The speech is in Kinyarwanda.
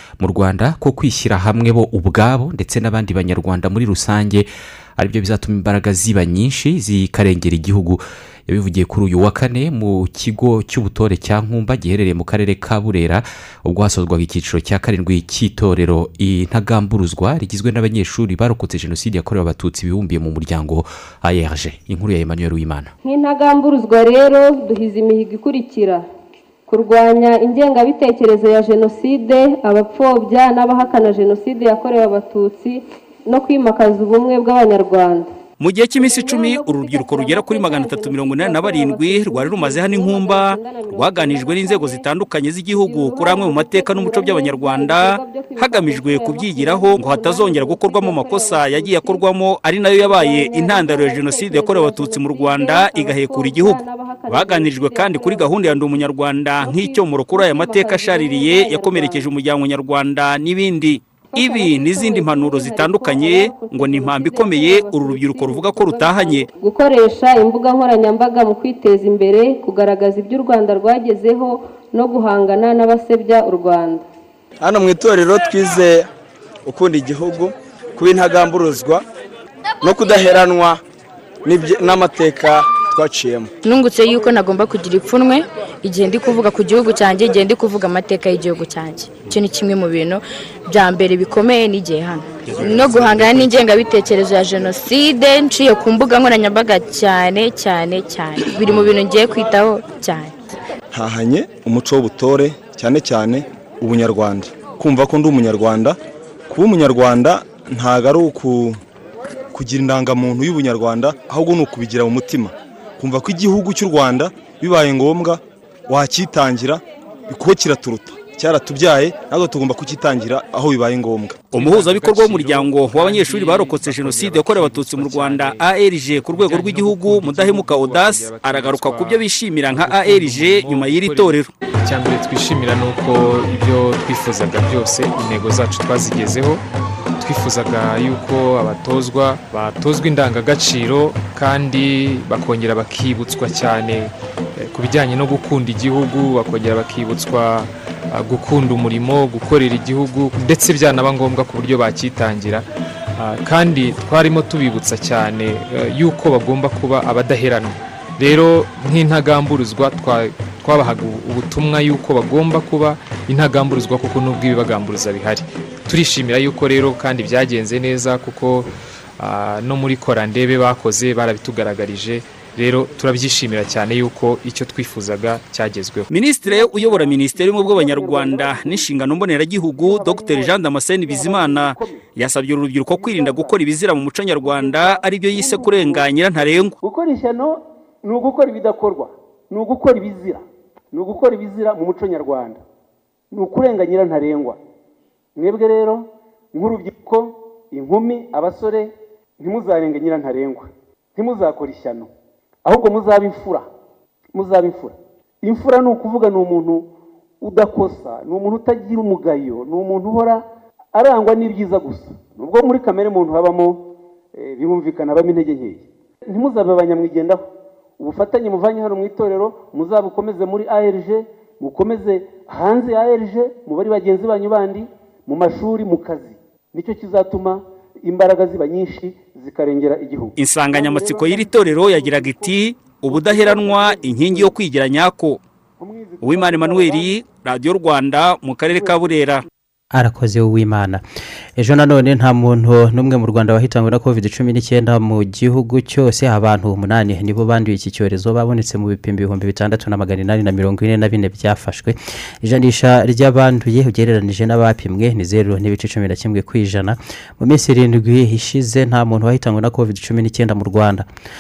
mu rwanda ko kwishyira hamwe bo ubwabo ndetse n'abandi banyarwanda muri rusange ari byo bizatuma imbaraga ziba nyinshi zikarengera igihugu. Yabivugiye kuri uyu wa kane mu kigo cy'ubutore cya nkumba giherereye mu karere ka burera ubwo hasozwaga icyiciro cya karindwi cy'itorero. Intagamburuzwa rigizwe n'abanyeshuri barokotse jenoside yakorewe abatutsi bibumbiye mu muryango ARG inkuru ya Emmanuel Wimana nk'intagamburuzwa rero duhize imihigo ikurikira. Kurwanya ingengabitekerezo ya jenoside abapfobya n'abahakana jenoside yakorewe abatutsi no kwimakaza ubumwe bw'abanyarwanda. Mu gihe cy'iminsi icumi uru rubyiruko rugera kuri magana atatu mirongo inani na barindwi rwari rumaze hano inkumba rwaganijwe n'inzego zitandukanye z'igihugu kuri amwe mu mateka n'umuco by'abanyarwanda hagamijwe kubyigiraho ngo hatazongera gukorwamo amakosa yagiye akorwamo ari na yo yabaye intandaro ya jenoside yakorewe abatutsi mu rwanda igahekura igihugu. Baganirijwe kandi kuri gahunda ya ndi umunyarwanda nk'icyomoro kuri aya mateka ashaririye yakomerekeje umuryango nyarwanda n'ibindi. Ibi n'izindi mpanuro zitandukanye ngo ni impamvu ikomeye uru rubyiruko ruvuga ko rutahanye. Gukoresha imbuga nkoranyambaga mu kwiteza imbere kugaragaza ibyo u rwanda rwagezeho no guhangana n'abasebya u rwanda. Hano mu itorero twize ukunda igihugu kuba intagamburuzwa no kudaheranwa n'amateka twaciyemo. Nungutse yuko nagomba kugira ipfunwe igihe ndi kuvuga ku gihugu cyanjye igihe ndi kuvuga amateka y'igihugu cyanjye. Icyo ni kimwe mu bintu bya mbere bikomeye n'igihe hano. No guhangana n'ingengabitekerezo ya jenoside nciye ku mbuga nkoranyambaga cyane cyane cyane. Biri mu bintu ngiye kwitaho cyane. Ntahanye umuco w'ubutore cyane cyane ubunyarwanda. Kumva ko ndi umunyarwanda kuba umunyarwanda ntabwo ari uku kugira indangamuntu y'ubunyarwanda ahubwo ni ukubigira mu mutima. Kumva ko igihugu cy'u rwanda bibaye ngombwa wakitangira kuko kiraturuta. Cyaratubyaye natwe tugomba kukitangira aho bibaye ngombwa. Umuhuzabikorwa w'umuryango w'abanyeshuri barokotse jenoside yakorewe abatutsi mu rwanda arg ku rwego rw'igihugu mudahemuka odasi aragaruka ku byo bishimira nka arg nyuma y'iri torero. Icya mbere twishimira ni uko ibyo twifuzaga byose intego zacu twazigezeho twifuzaga yuko abatozwa batozwa indangagaciro kandi bakongera bakibutswa cyane. Eh, ku bijyanye no gukunda igihugu bakongera bakibutswa ah, gukunda umurimo gukorera igihugu ndetse byanaba ngombwa ku buryo bakitangira. Ah, kandi twarimo tubibutsa cyane eh, yuko bagomba kuba abadaheranwa. Rero nk'intagamburuzwa twa- twabahaga ubu- ubutumwa yuko bagomba kuba intagamburuzwa kuko n'ubwo ibibagamburuza bihari. Turishimira yuko rero kandi byagenze neza kuko ah, no muri korandebe bakoze barabitugaragarije. Rero turabyishimira cyane yuko icyo twifuzaga cyagezweho. Minisitiri uyobora minisiteri y'ubumwe bw'abanyarwanda n'inshingano mboneragihugu dr. Jean damascene bizimana yasabye uru rubyiruko kwirinda gukora ibizira mu muco nyarwanda ari byo yise kurenganyira ntarengwa gukora ishyano ni ugukora ibidakorwa ni ugukora ibizira. Ni ugukora ibizira mu muco nyarwanda. Ni ukurenganyira ntarengwa. Mwebwe rero nk'urubyiruko inkumi abasore ntimuzarenge nyirantarengwa. Ntimuzakore ishyano. Ahubwo muzabe imfura. Muzabe imfura. Imfura ni ukuvuga ni umuntu udakosa ni umuntu utagira umugayo ni umuntu uhora arangwa n'ibyiza gusa. Nubwo muri kamere muntu habamo eh, birumvikana habamo intege nkeya ntimuzabe abanyamwigendaho ubufatanye muvanye hano mu itorero muzabukomeze muri ARG mukomeze hanze ya ARG mu bari bagenzi banyu bandi mu mashuri mu kazi. Nicyo kizatuma imbaraga ziba nyinshi zikarengera igihugu. Insanganyamatsiko y'iri torero yagiraga iti ubudaheranwa inkingi yo kwigira nyako. Uwimana emmanuel radiyo rwanda mu karere ka burera. Arakoze uwimana. Ejo nanone nta muntu n'umwe mu rwanda wahitanywe na covid cumi n'icyenda mu gihugu cyose. Abantu umunani nibo banduye iki cyorezo babonetse mu bipimo ibihumbi bitandatu na magana inani na mirongo ine na bine byafashwe. Ijanisha ry'abanduye ugereranije n'abapimwe ni zeru n'ibice cumi na kimwe ku ijana. Mu minsi irindwi ishize nta muntu wahitanywe na covid cumi n'icyenda mu rwanda.